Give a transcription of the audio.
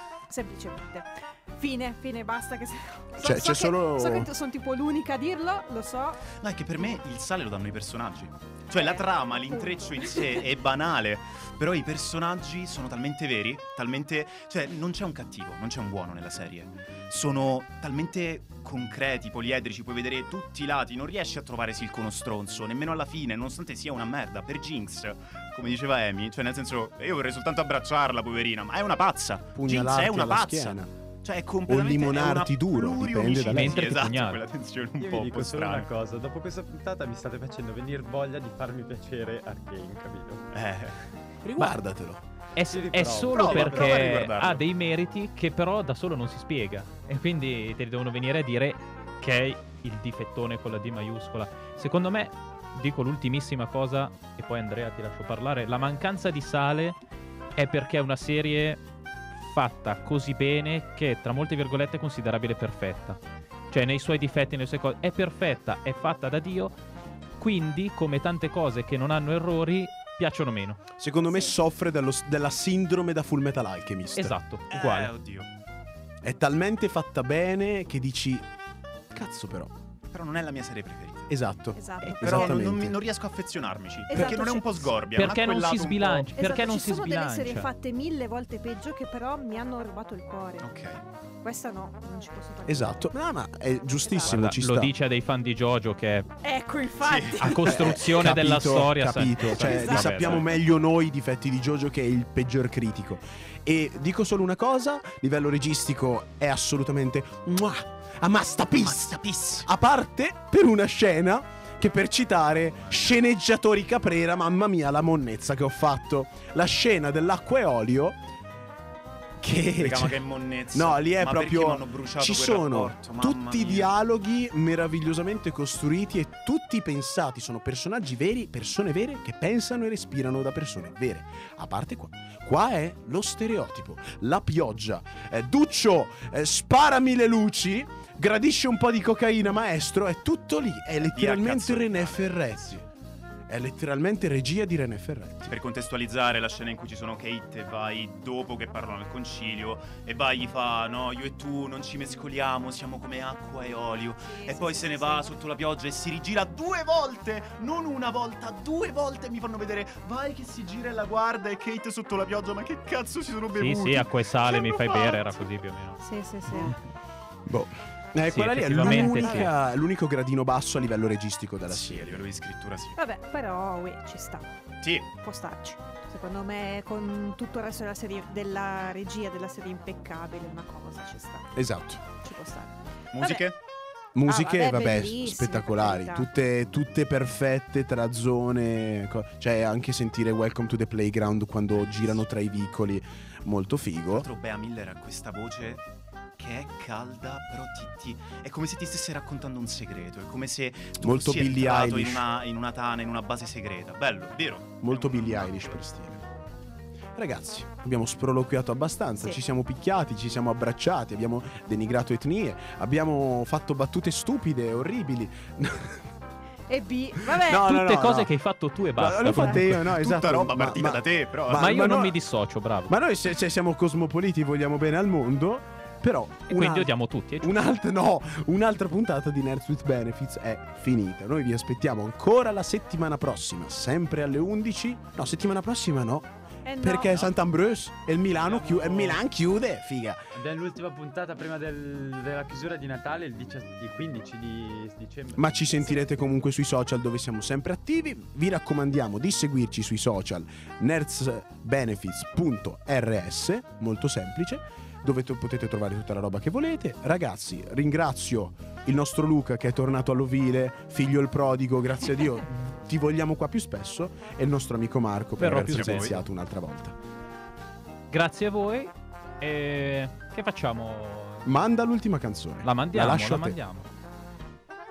Semplicemente. Fine, fine, basta. Che se... so, Cioè, so c'è che- solo- So che sono tipo l'unica a dirlo, lo so. No, è che per me il sale lo danno i personaggi. Cioè, la trama, l'intreccio in sé è banale. Però i personaggi sono talmente veri, talmente. Cioè, non c'è un cattivo, non c'è un buono nella serie. Sono talmente concreti, poliedrici, puoi vedere tutti i lati. Non riesci a trovare Silco uno stronzo, nemmeno alla fine, nonostante sia una merda. Per Jinx, come diceva Amy, cioè, nel senso, io vorrei soltanto abbracciarla, poverina, ma è una pazza. Jinx Pugnalarti è una pazza. schiena. Cioè, è completamente. O limonarti duro, dipende da- Mentre ti esatto, pugnali. quella tensione un Io po', dico solo una strana. cosa, dopo questa puntata mi state facendo venire voglia di farmi piacere Arcane, capito? Eh. Riguardatelo. È, è solo Prova, prova perché riguardarlo. ha dei meriti che però da solo non si spiega. E quindi te li devono venire a dire che è il difettone con la D maiuscola. Secondo me, dico l'ultimissima cosa, e poi Andrea ti lascio parlare. La mancanza di sale è perché è una serie fatta così bene che, tra molte virgolette, è considerabile perfetta. Cioè, nei suoi difetti, nelle sue cose, è perfetta, è fatta da Dio. Quindi, come tante cose che non hanno errori, piacciono meno. Secondo me Sì. soffre dello- della sindrome da Full Metal Alchemist. Esatto, Eh, uguale. oddio. È talmente fatta bene che dici. Cazzo, però. Però non è la mia serie preferita. Esatto. Esatto. Eh, Però non, non non riesco a affezionarmici. Esatto, perché non è un po' ci- sgorbia. Perché non si po'- sbilancia? Perché Esatto, non ci si sono delle serie sbilancia? fatte mille volte peggio che però mi hanno rubato il cuore. Ok. Questa no, non ci posso fare. Esatto. No, ma è giustissimo. Guarda, ci lo dice a dei fan di JoJo che Ecco, infatti. Sì. a costruzione Eh, della capito, storia Capito, cioè Esatto. li sappiamo meglio noi i difetti di Jojo che è il peggior critico. E dico solo una cosa, livello registico è assolutamente muah, a masterpiece. Masterpiece. A parte per una scena che per citare sceneggiatori Caprera, mamma mia la monnezza che ho fatto. La scena dell'acqua e olio che Raga, cioè, che monnezza. No, lì è Ma proprio. Ci sono rapporto? Tutti i dialoghi meravigliosamente costruiti e tutti pensati. Sono personaggi veri, persone vere che pensano e respirano da persone vere. A parte qua. Qua è lo stereotipo. La pioggia. Eh, Duccio, eh, sparami le luci. Gradisce un po' di cocaina, maestro. È tutto lì. È letteralmente René cane. È letteralmente regia di René Ferretti. Per contestualizzare la scena in cui ci sono Kate e vai dopo che parlano al concilio e vai gli fa no io e tu non ci mescoliamo siamo come acqua e olio Sì, e sì, poi sì, se ne sì, va sì. sotto la pioggia e si rigira due volte non una volta due volte mi fanno vedere vai che si gira e la guarda e Kate sotto la pioggia ma che cazzo si sono Sì, bevuti sì, acqua e sale mi fai bere, era fatto? così più o meno. Sì, sì, sì. Boh. Eh, Sì, quella lì è l'unica- l'unico gradino basso a livello registico della sì, a serie. livello di scrittura sì Vabbè, però uè, ci sta. sì Può starci. Secondo me, con tutto il resto della serie, della regia della serie impeccabile, una cosa ci sta. Esatto. Ci può stare. musiche Musiche, Ah, vabbè, vabbè, spettacolari, tutte, tutte perfette tra zone, co- cioè anche sentire Welcome to the Playground quando girano tra i vicoli, molto Tra figo. l'altro Bea Miller ha questa voce che è calda, però ti, ti- è come se ti stesse raccontando un segreto. È come se tu Molto fossi Billie entrato in una, in una tana, in una base segreta. Bello, vero? Molto Billie Eilish per stile. Ragazzi, abbiamo sproloquiato abbastanza, Sì. ci siamo picchiati, ci siamo abbracciati, abbiamo denigrato etnie, abbiamo fatto battute stupide, orribili. E B, vabbè. No, Tutte no, cose no. che hai fatto tu e basta. L'ho comunque. io, no, Tutta esatto. roba ma- partita ma- da te, però. ma- Ma io non no- mi dissocio, bravo. Ma noi se- cioè, siamo cosmopoliti, vogliamo bene al mondo, però... e una- quindi odiamo tutti. Un'altra, no, un'altra puntata di Nerds with Benefits è finita. Noi vi aspettiamo ancora la settimana prossima, sempre alle 11. No, settimana prossima no, Eh no. perché è Sant'Ambrose e il Milano, chiu- e il Milan chiude, figa. Abbiamo l'ultima puntata prima del- della chiusura di Natale, il 10 il 15 di dicembre. Ma ci sentirete comunque sui social dove siamo sempre attivi. Vi raccomandiamo di seguirci sui social nerdsbenefits.rs, molto semplice, dove to- potete trovare tutta la roba che volete. Ragazzi, ringrazio il nostro Luca che è tornato all'ovile, figlio il prodigo, grazie a Dio. Ti vogliamo qua più spesso e il nostro amico Marco per Verrò aver più spesso. presenziato un'altra volta. Grazie a voi. E che facciamo? Manda l'ultima canzone. La mandiamo, la a te. mandiamo.